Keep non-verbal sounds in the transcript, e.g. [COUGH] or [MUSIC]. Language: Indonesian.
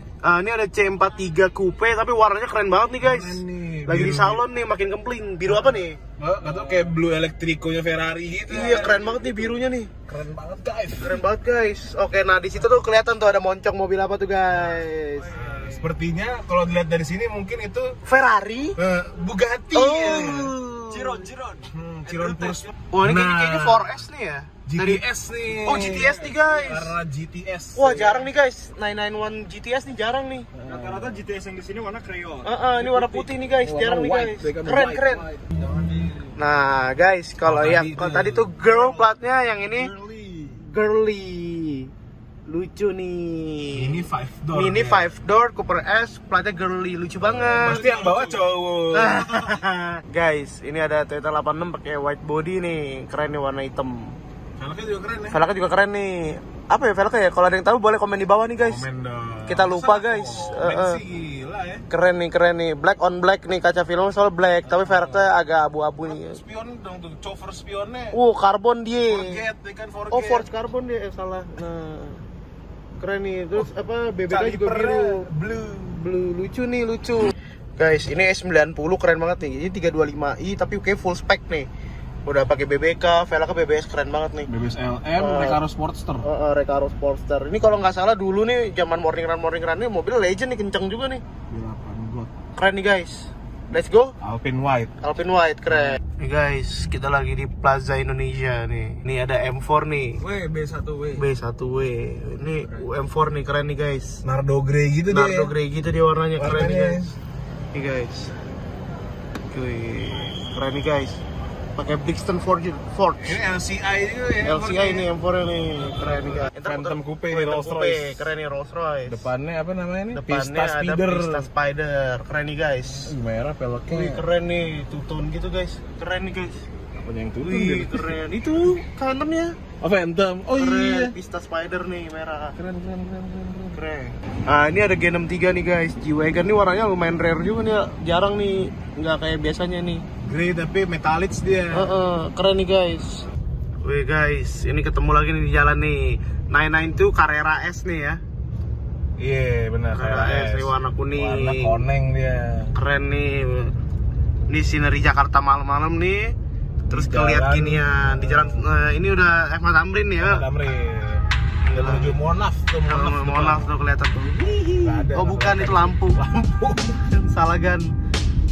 Ah, ini ada C43 Coupe tapi warnanya keren banget nih guys. Keren nih, Lagi di biru- salon nih makin kempling. Biru apa nih? Gak tau kayak blue electrico-nya Ferrari gitu. Iya, keren banget nih birunya nih. Keren banget guys. Keren banget guys. Oke, nah di situ tuh kelihatan tuh ada moncong mobil apa tuh guys. Sepertinya kalau dilihat dari sini mungkin itu Ferrari. eh, Bugatti. Oh. Ciron, Ciron. Hmm, Chiron Purs. Wah, ini kayaknya, Nah, kayaknya 4S nih ya. Dari GTS nih. Oh, GTS nih, guys. Karena GTS. Wah, jarang nih guys. 991 GTS nih jarang nih. Rata-rata GTS yang di sini warna crayon. Heeh, ini warna putih nih guys, jarang nih white, guys. mereka Keren, white, keren. Nah, guys, kalau Kalau yang tadi kalau tadi tuh girl platnya yang ini Girly. girly. Lucu nih. Ini five door. Mini ya. 5 door Cooper S, platnya girly, lucu banget. Pasti yang bawa cowok. [LAUGHS] guys, ini ada Toyota 86 pakai white body nih. Keren nih warna hitam. Velgnya juga keren ya. Velgnya juga keren nih. Apa ya velgnya ya? Kalau ada yang tahu boleh komen di bawah nih guys. Komen dong. Kita lupa, guys. eh. sih gila ya. Keren nih, keren nih. Black on black nih kaca film soal black, tapi velgnya agak abu-abu nih. Spion dong tuh, cover spionnya. Uh, karbon dia. Forget, they kan forget. Oh, Forge carbon dia, eh, salah. Nah. Keren nih. Terus apa BBK juga biru. blue. Blue lucu nih, lucu. Guys, ini S90 keren banget nih. Ini 325i tapi kayak full spec nih. Udah pakai BBK, velgnya BBS keren banget nih. BBS LM, Oh. Recaro Sportster. Uh, uh, Recaro Sportster. Ini kalau nggak salah dulu nih zaman morning run morning run nih mobil legend nih kenceng juga nih. 8 got. Keren nih guys. Let's go. Alpine White. Alpine White keren. Nih guys, kita lagi di Plaza Indonesia nih. Nih ada M4 nih. W, B1W. B1W. Ini M4 nih keren nih guys. Nardo Grey gitu deh. Nardo grey gitu dia warnanya keren nih guys. Nih guys. Wih, keren nih guys. Pakai Brixton Forge Forge. Ini LCI juga ya. LCI ini M4 nih keren nih guys. Phantom Coupe Phantom Rolls Coupe, Royce. Keren nih Rolls Royce. Depannya apa namanya ini? Depannya Pista ada Speeder. Pista Spider. Keren nih guys. Merah peleknya. Wih keren nih, two tone gitu guys. Keren nih guys. Apa yang turun Wih gitu? keren. Itu Phantomnya. Oh Phantom. Oh Keren. iya. Pista Spider nih merah. Keren keren keren keren. keren. Keren. Nah ini ada G63 nih guys. G-Wagon nih warnanya lumayan rare juga nih. Jarang nih. Nggak kayak biasanya nih. Grey tapi metallic dia. Heeh, keren nih guys. Wih guys, ini ketemu lagi nih di jalan nih. 992 Carrera S nih ya. Iya benar. Carrera S nih warna kuning. Warna koneng dia. keren nih ini sineri Jakarta malam-malam nih terus Jalan. ngeliat ginian di jalan eh, ini udah Ahmad Amrin ya Damri. Menuju Monaf tuh Monaf. maaf tuh kelihatan tuh oh bukan itu lampu Lampu. [LAUGHS] salah gan. Nah,